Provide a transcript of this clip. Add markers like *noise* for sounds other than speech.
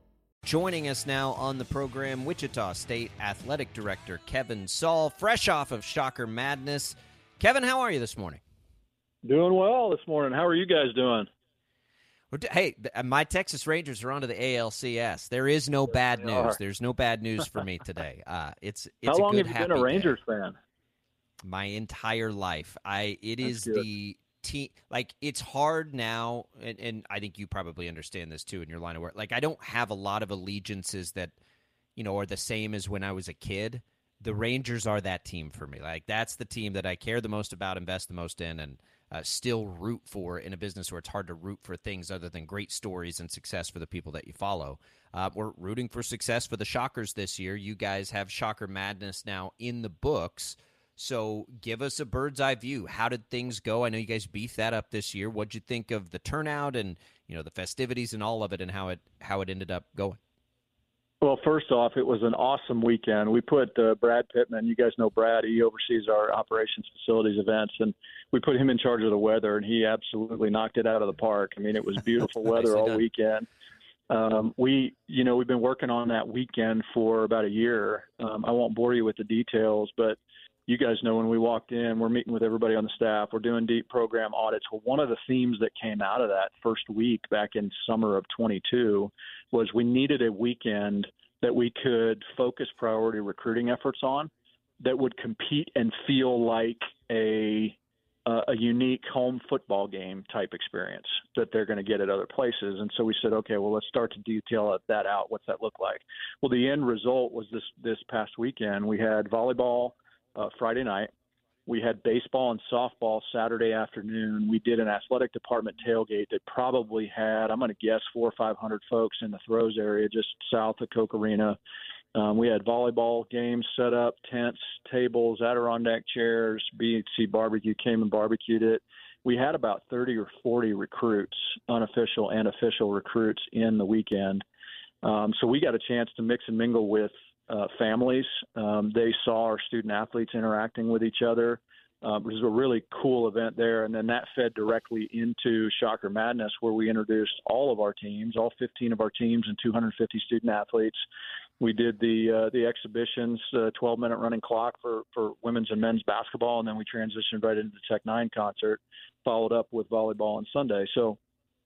Joining us now on the program, Wichita State Athletic Director Kevin Saal, fresh off of Shocker Madness. Kevin, how are you this morning? Doing well this morning. How are you guys doing? Hey, uh, my Texas Rangers are onto the ALCS. There is no bad news. There's no bad news for me today. *laughs* Uh, it's it's How a long good, have you been a day. Rangers fan? my entire life. I it That's is good. the team like it's hard now and, and I think you probably understand this too in your line of work. Like I don't have a lot of allegiances that you know are the same as when I was a kid. The Rangers are that team for me. Like that's the team that I care the most about, invest the most in and uh, still root for in a business where it's hard to root for things other than great stories and success for the people that you follow. Uh, we're rooting for success for the Shockers this year. You guys have Shocker Madness now in the books. So give us a bird's eye view. How did things go? I know you guys beefed that up this year. What'd you think of the turnout and you know the festivities and all of it, and how it how it ended up going? Well, first off, it was an awesome weekend. We put uh, Brad Pittman. You guys know Brad. He oversees our operations, facilities, events, and we put him in charge of the weather, and he absolutely knocked it out of the park. I mean, it was beautiful *laughs* weather all done. weekend. Um, we, you know, we've been working on that weekend for about a year. Um, I won't bore you with the details, but you guys know when we walked in, we're meeting with everybody on the staff. We're doing deep program audits. Well, one of the themes that came out of that first week back in summer of 22 was we needed a weekend that we could focus priority recruiting efforts on that would compete and feel like a uh, a unique home football game type experience that they're going to get at other places. And so we said, okay, well, let's start to detail that out. What's that look like? Well, the end result was this this past weekend. We had volleyball uh, Friday night. We had baseball and softball Saturday afternoon. We did an athletic department tailgate that probably had, I'm going to guess, four or five hundred folks in the throws area just south of Koch Arena. Um, we had volleyball games set up, tents, tables, Adirondack chairs. BHC Barbecue came and barbecued it. We had about 30 or 40 recruits, unofficial and official recruits, in the weekend. Um, so we got a chance to mix and mingle with uh, families. Um, they saw our student athletes interacting with each other. Um, it was a really cool event there, and then that fed directly into Shocker Madness, where we introduced all of our teams, all 15 of our teams, and 250 student athletes. We did the uh, the exhibitions, uh, 12 minute running clock for for women's and men's basketball, and then we transitioned right into the Tech N9ne concert, followed up with volleyball on Sunday. So